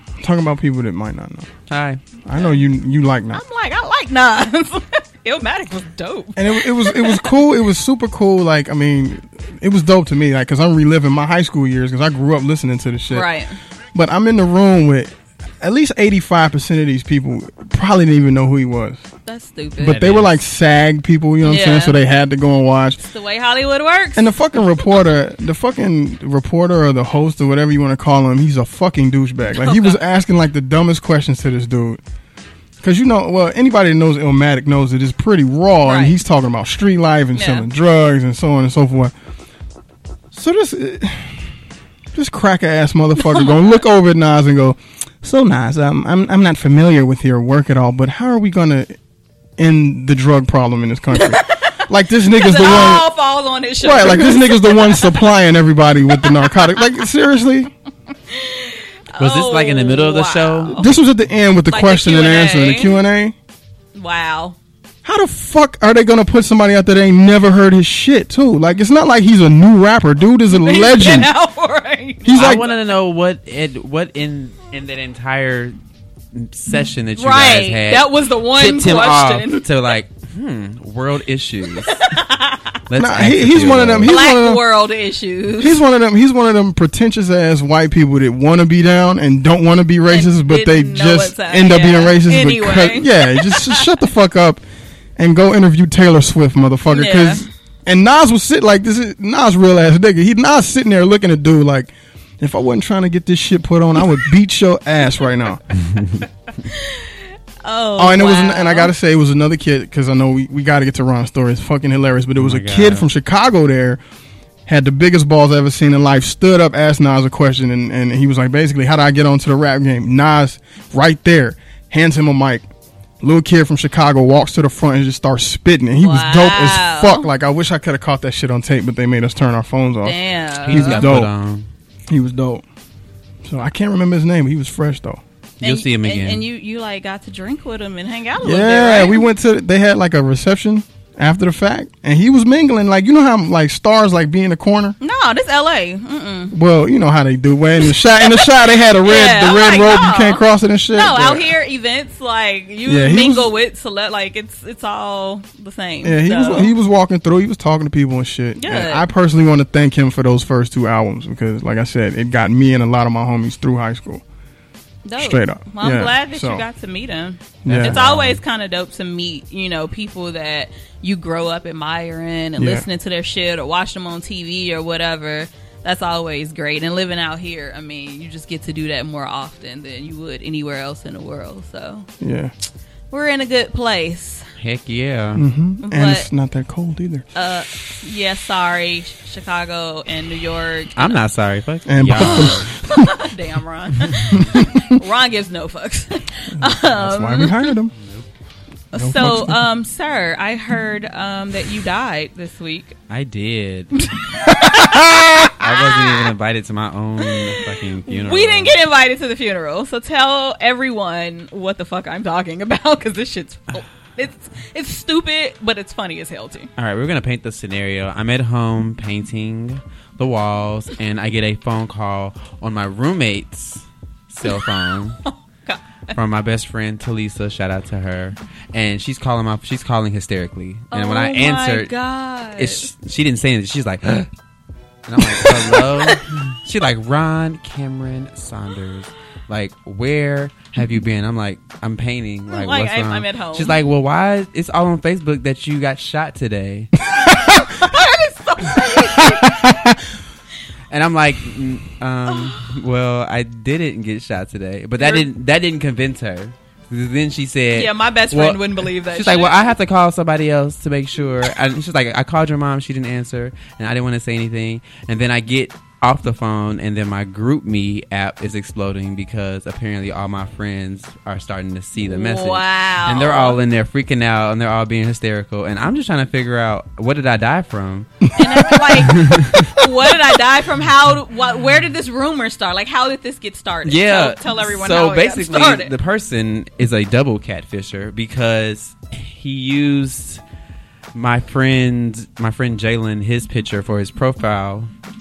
Talking about people that might not know. Hi. I know you you like Nas. I'm like, I like Nas. Illmatic was dope. and it, it was it was cool. It was super cool. Like I mean, it was dope to me. Like because I'm reliving my high school years because I grew up listening to this shit. Right. But I'm in the room with at least 85 percent of these people probably didn't even know who he was. That's stupid. But That they were is- like SAG people, you know what I'm Yeah. saying? So they had to go and watch. It's the way Hollywood works. And the fucking reporter, the fucking reporter or the host or whatever you want to call him, he's a fucking douchebag. Like he was asking like the dumbest questions to this dude. Cause you know, well, anybody that knows Illmatic knows that it's pretty raw, Right. and he's talking about street life and Yeah. selling drugs and so on and so forth. So this this cracker ass motherfucker gonna look over at Nas and go, "So Nas, um, I'm I'm not familiar with your work at all, but how are we gonna in the drug problem in this country. like this nigga's the it all one, falls on his shoulders. right? Like this nigga's the one supplying everybody with the narcotic. Like seriously, Was this like in the middle of the Oh, show? wow. this was at the end with the Like the question and answer, the Q Q&A. and A. Wow. How the fuck are they gonna put somebody out there they ain't never heard his shit too? Like it's not like he's a new rapper. Dude is a legend. He's been out for a- He's I like wanted to know what it what in in that entire session that you guys right. had That was the one tipped him question. off to like hmm, world issues. Let's Nah, act he- a he's few one of them. He's one Black of them. world issues. He's one of them. He's one of them pretentious ass white people that want to be down and don't want to be racist, but they didn't know just what's up, end up yeah. being racist. Anyway. because- yeah, just, just shut the fuck up and go interview Taylor Swift, motherfucker. Yeah. Because and Nas was sit like this is Nas real ass nigga. He Nas sitting there looking at dude like, if I wasn't trying to get this shit put on, I would beat your ass right now. Oh, Oh, and it was, an, wow. and I gotta say, it was another kid because I know we, we gotta get to Ron's story. It's fucking hilarious, but it was Oh my a kid God. from Chicago there had the biggest balls I ever seen in life. Stood up, asked Nas a question, and, and he was like, basically, how do I get onto the rap game? Nas, right there, hands him a mic. Little kid from Chicago walks to the front and just starts spitting, and he was dope Wow. as fuck. Like I wish I could have caught that shit on tape, but they made us turn our phones off. Damn. He's He's got dope. put on. He was dope. So I can't remember his name. But he was fresh though. You'll And- see him and- again. And, you, you like got to drink with him and hang out a little bit. Yeah, right? we went to. They had like a reception after the fact, and he was mingling. Like you know how like stars like be in the corner. No, this L.A. Mm-mm. Well, you know how they do. Well, in the shot, in the shot, they had a red, Yeah, the I'm red like, robe. You no. can't cross it and shit. No, but- out here events like you Yeah, he mingle with select like it's it's all the same. Yeah, he so. was he was walking through. He was talking to people and shit. Good. And I personally want to thank him for those first two albums because, like I said, it got me and a lot of my homies through high school. Dope. Straight up. Well, I'm Yeah, glad that so. you got to meet him. Yeah. It's always kind of dope to meet, you know, people that you grow up admiring and Yeah. listening to their shit or watch them on TV or whatever. That's always great. And living out here, I mean, you just get to do that more often than you would anywhere else in the world. So Yeah, we're in a good place. Heck yeah. hmm and But- it's not that cold either. Uh, yeah, sorry, Chicago and New York. I'm not sorry. Fuck And y'all. Damn, Ron. Ron gives no fucks. That's why we hired him. so, um, sir, I heard um, that you died this week. I did. I wasn't even invited to my own fucking funeral. We didn't get invited to the funeral, so tell everyone what the fuck I'm talking about because this shit's it's it's stupid, but it's funny as hell too. All right, we're gonna paint the scenario. I'm at home painting the walls, and I get a phone call on my roommate's cell phone God. from my best friend Talisa. Shout out to her, and she's calling my she's calling hysterically. And when I Oh my answered, God. it's, she didn't say anything. She's like, and I'm like, hello. she like Ron Cameron Saunders. Like, where have you been? I'm like, I'm painting. Like, Like, what's I'm- wrong? I'm at home. She's like, well, why? Is, it's all on Facebook that you got shot today. And I'm like, mm, um, well, I didn't get shot today, but that You're- didn't that didn't convince her. Then she said, yeah, my best well- friend wouldn't believe that. She's like, shit. well, I have to call somebody else to make sure. And she's like, I called your mom, she didn't answer, and I didn't want to say anything. And then I get off the phone, and then my group me app is exploding because apparently all my friends are starting to see the message. Wow. And they're all in there freaking out, and they're all being hysterical. And I'm just trying to figure out what did I die from? And I'm like, what did I die from? How? What? Where did this rumor start? Like, how did this get started? tell, Yeah. tell everyone. So how basically, it got started. the person is a double catfisher because he used my friend, my friend Jalen, his picture for his profile,